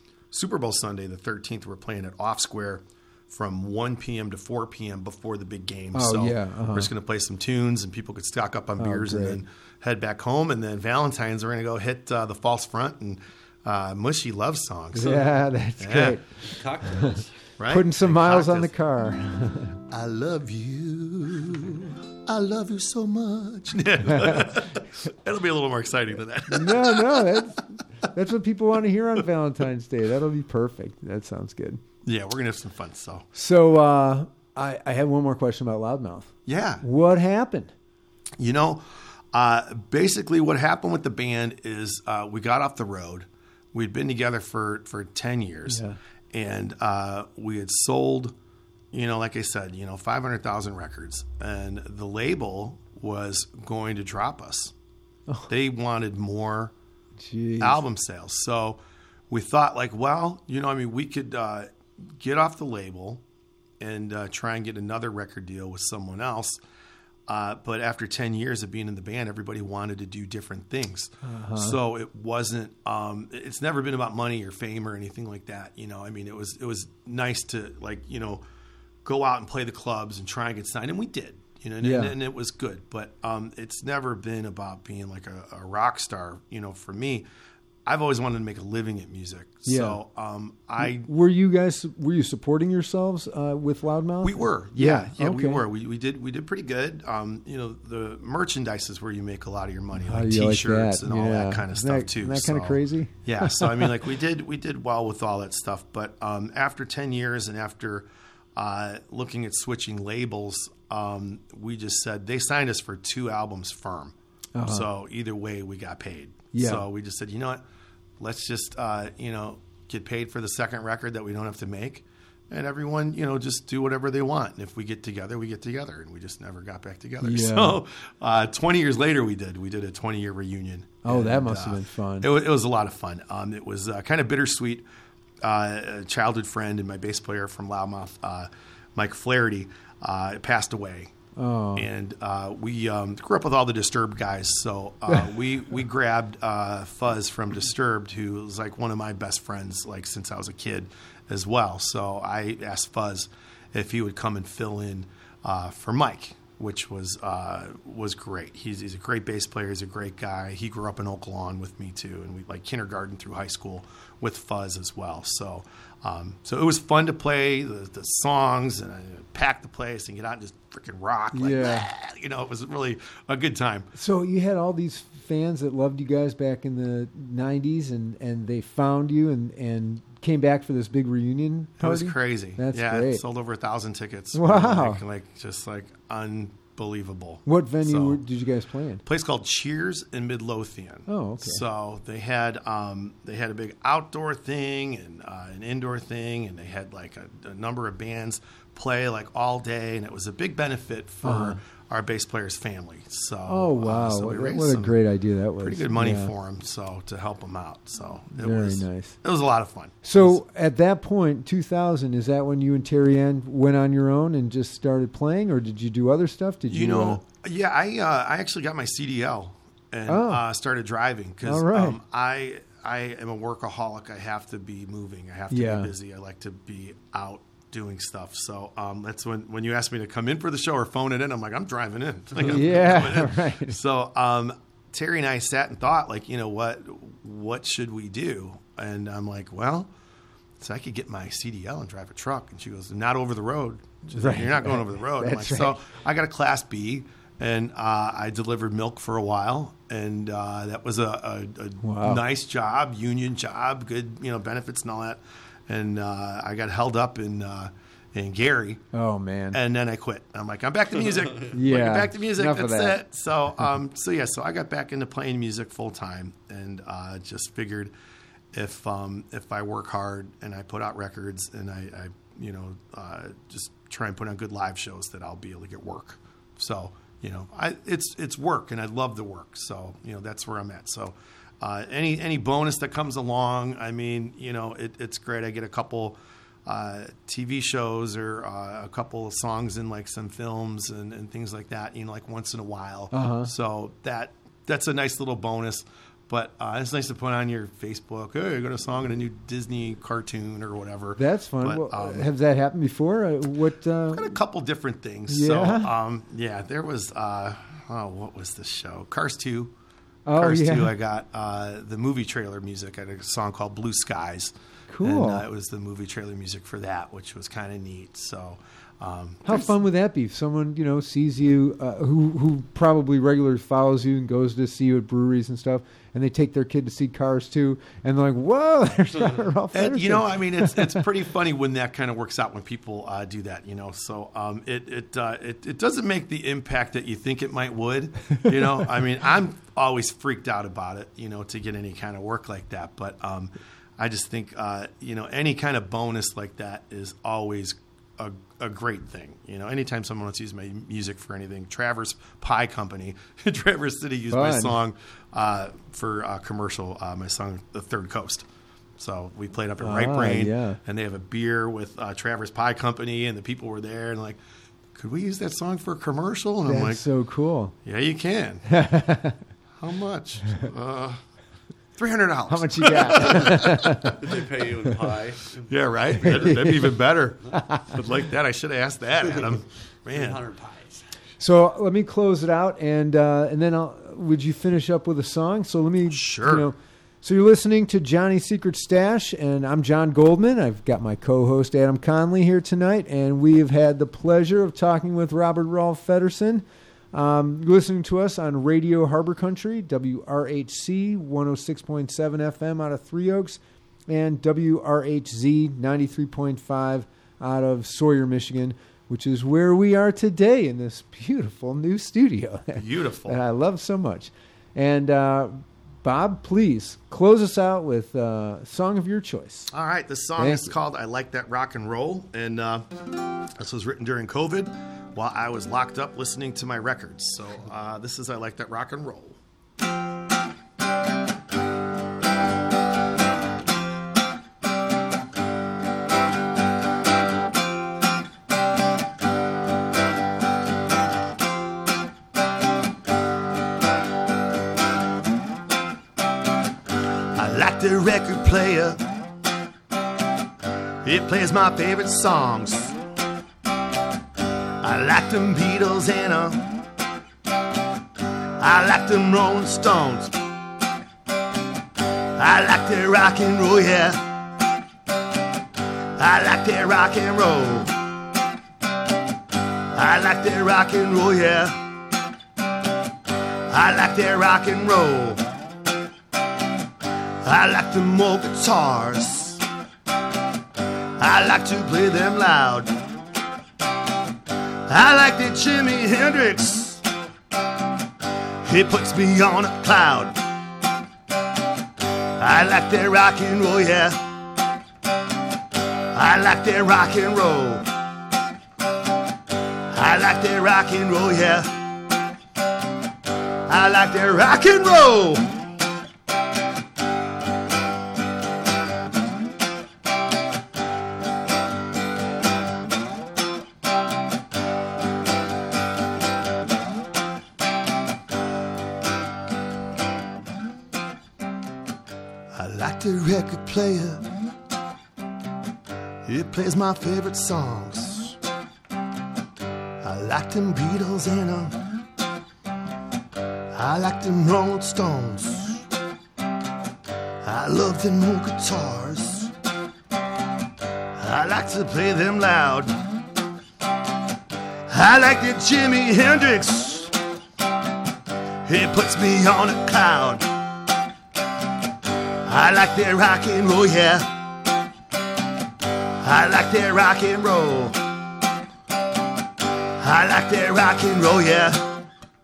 Super Bowl Sunday, the thirteenth. We're playing at Off Square from 1 p.m. to 4 p.m. before the big game. Oh, so yeah, uh-huh. we're just going to play some tunes, and people could stock up on beers, and then head back home. And then Valentine's, we're going to go hit uh, the false front and uh, mushy love songs. yeah, that's Yeah. great. Cocktails. Right? Putting some And miles on the car. I love you. I love you so much. It'll be a little more exciting than that. no, no, that's that's what people want to hear on Valentine's Day. That'll be perfect. That sounds good. yeah, we're gonna have some fun. So So uh, I, I had one more question about Loudmouth. yeah, What happened? you know, uh, basically what happened with the band is uh, we got off the road. We'd been together for for ten years, Yeah. And uh, we had sold, you know, like I said, you know, five hundred thousand records, and the label was going to drop us. They wanted more Jeez. album sales. So we thought, like, well, you know, I mean, we could uh, get off the label and uh, try and get another record deal with someone else. Uh, but after 10 years of being in the band, everybody wanted to do different things. So it wasn't, um, it's never been about money or fame or anything like that. You know, I mean, it was, it was nice to like, you know, go out and play the clubs and try and get signed. And we did, you know, and, Yeah. and it was good. But um, it's never been about being like a, a rock star. You know, for me, I've always wanted to make a living at music. Yeah. So um, I Were you guys were you supporting yourselves uh, with Loudmouth? we were, yeah, Yeah, yeah, we were. We, we did we did pretty good. Um, you know, the merchandise is where you make a lot of your money, like T-shirts that? and all Yeah. that kind of Isn't stuff that- too. isn't that kinda crazy? Yeah. So I mean, like we did we did well with all that stuff, but um, after ten years and after uh, looking at switching labels, um, we just said they signed us for two albums firm. So either way, we got paid. Uh-huh. Yeah. So we just said, you know what, let's just uh, you know get paid for the second record that we don't have to make. And everyone, you know, just do whatever they want. And if we get together, we get together. And we just never got back together. Yeah. So, uh, 20 years later, we did. We did a 20 year reunion. Oh, that And, must have uh, been fun. It was, it was a lot of fun. Um, it was uh, kind of bittersweet. Uh, a childhood friend and my bass player from Loudmouth, uh, Mike Flaherty, uh, passed away. Oh. And uh, we um, grew up with all the Disturbed guys, so uh, we we grabbed uh, Fuzz from Disturbed, who was like one of my best friends, like since I was a kid, as well. So I asked Fuzz if he would come and fill in uh, for Mike, which was uh, was great. He's, he's a great bass player. He's a great guy. He grew up in Oak Lawn with me too, and we like kindergarten through high school with Fuzz as well. So um, so it was fun to play the, the songs and I pack the place and get out and just freaking rock. Like, Yeah. "Ah," you know, it was really a good time. So you had all these fans that loved you guys back in the '90s, and, and they found you and, and came back for this big reunion It was crazy. That's yeah, great. sold over a thousand tickets. Wow. Like, like just like unbelievable. What venue So- did you guys play in? place called Cheers in Midlothian. Oh, okay. So they had um, they had a big outdoor thing and uh, an indoor thing, and they had like a, a number of bands play like all day, and it was a big benefit for our bass player's family. So. Oh uh, wow! so what, what a great idea that was. pretty good money Yeah. for him, so to help him out. So it Very was nice. It was a lot of fun. So at that point, 2000, is that when you and Terry Ann went on your own and just started playing, or did you do other stuff? Did you, You know, uh, yeah, I uh, I actually got my CDL and Oh. uh, started driving because right. um, I I am a workaholic. I have to be moving. I have to Yeah. be busy. I like to be out doing stuff. So um, that's when when you asked me to come in for the show or phone it in. I'm like, I'm driving in. Like, I'm Yeah, in. right. So um, Terry and I sat and thought, like, you know what, what should we do? And I'm like, well. So I could get my CDL and drive a truck. And she goes, not over the road. She's like, Right, You're not going over the road. I'm like, That's so. I got a Class B, and uh, I delivered milk for a while, and uh, that was a, a, a Wow. nice job, union job, good you know benefits and all that. And uh, I got held up in uh, and Gary. Oh man. And then I quit. I'm like, I'm back to music. Yeah, Like, back to music. That's that. it. So, um, so yeah, so I got back into playing music full time, and uh, just figured if um, if I work hard and I put out records and I, I you know, uh, just try and put on good live shows, that I'll be able to get work. So, you know, I it's it's work, and I love the work. So, you know, that's where I'm at. So. Uh, any any bonus that comes along, I mean, you know, it, it's great. I get a couple uh, TV shows or uh, a couple of songs in like some films and, and things like that. You know, like once in a while. Uh-huh. So that that's a nice little bonus. But uh, it's nice to put on your Facebook. Hey, I got a song in a new Disney cartoon or whatever. That's fun. But, well, um, has that happened before? Uh, what? Uh, got a couple different things. Yeah? So um, yeah, there was uh, oh, what was the show? Cars Two. Oh, Cars yeah. 2, I got uh, the movie trailer music. I had a song called Blue Skies. Cool. And uh, it was the movie trailer music for that, which was kind of neat. So, um, How fun would that be? If someone you know sees you, uh, who who probably regularly follows you and goes to see you at breweries and stuff, and they take their kid to see Cars too, and they're like, "Whoa, there's Ralph And, you know, I mean, it's it's pretty funny when that kind of works out when people uh, do that. You know, so um, it it, uh, it it doesn't make the impact that you think it might would. You know, I mean, I'm always freaked out about it. You know, to get any kind of work like that, but um, I just think uh, you know any kind of bonus like that is always a, a great thing. You know, anytime someone wants to use my music for anything, Traverse Pie Company, Traverse City used my song uh, for a commercial, uh, my song "The Third Coast." So we played up at Right Ah, Brain, yeah. and they have a beer with uh, Traverse Pie Company, and the people were there, and like, could we use that song for a commercial? And I'm like, so cool. yeah, you can. How much? Uh, Three hundred dollars. How much you got? Did they pay you in pie? Yeah, right. That'd, that'd be even better. But like that, I should have asked that, Adam. Man, 100 pies. So let me close it out, and uh, and then I'll, would you finish up with a song? So let me Sure. You know, so you're listening to Johnny Secret Stash, and I'm John Goldman. I've got my co-host Adam Conley here tonight, and we have had the pleasure of talking with Robert Rolf Feddersen. Um, listening to us on Radio Harbor Country, WRHC 106.7 FM out of Three Oaks, and WRHZ 93.5 out of Sawyer, Michigan, which is where we are today in this beautiful new studio. beautiful. that I love so much. And uh, Bob, please close us out with uh, a song of your choice. All right, the song Thank is you. called "I Like That Rock and Roll," and uh, this was written during COVID while I was locked up listening to my records. So uh, this is "I Like That Rock and Roll." Record player. It plays my favorite songs. I like them Beatles and uh, I like them Rolling Stones. I like their rock and roll, yeah. I like their rock and roll. I like their rock and roll, yeah. I like their rock and roll. I like them old guitars. I like to play them loud. I like the Jimi Hendrix. He puts me on a cloud. I like their rock and roll, yeah. I like their rock and roll. I like their rock and roll, yeah. I like their rock and roll. Player. It plays my favorite songs. I like them Beatles and um, I like them Rolling Stones. I love them old guitars. I like to play them loud. I like the Jimi Hendrix. It puts me on a cloud. I like that rock and roll, yeah. I like that rock and roll. I like that rock and roll, yeah.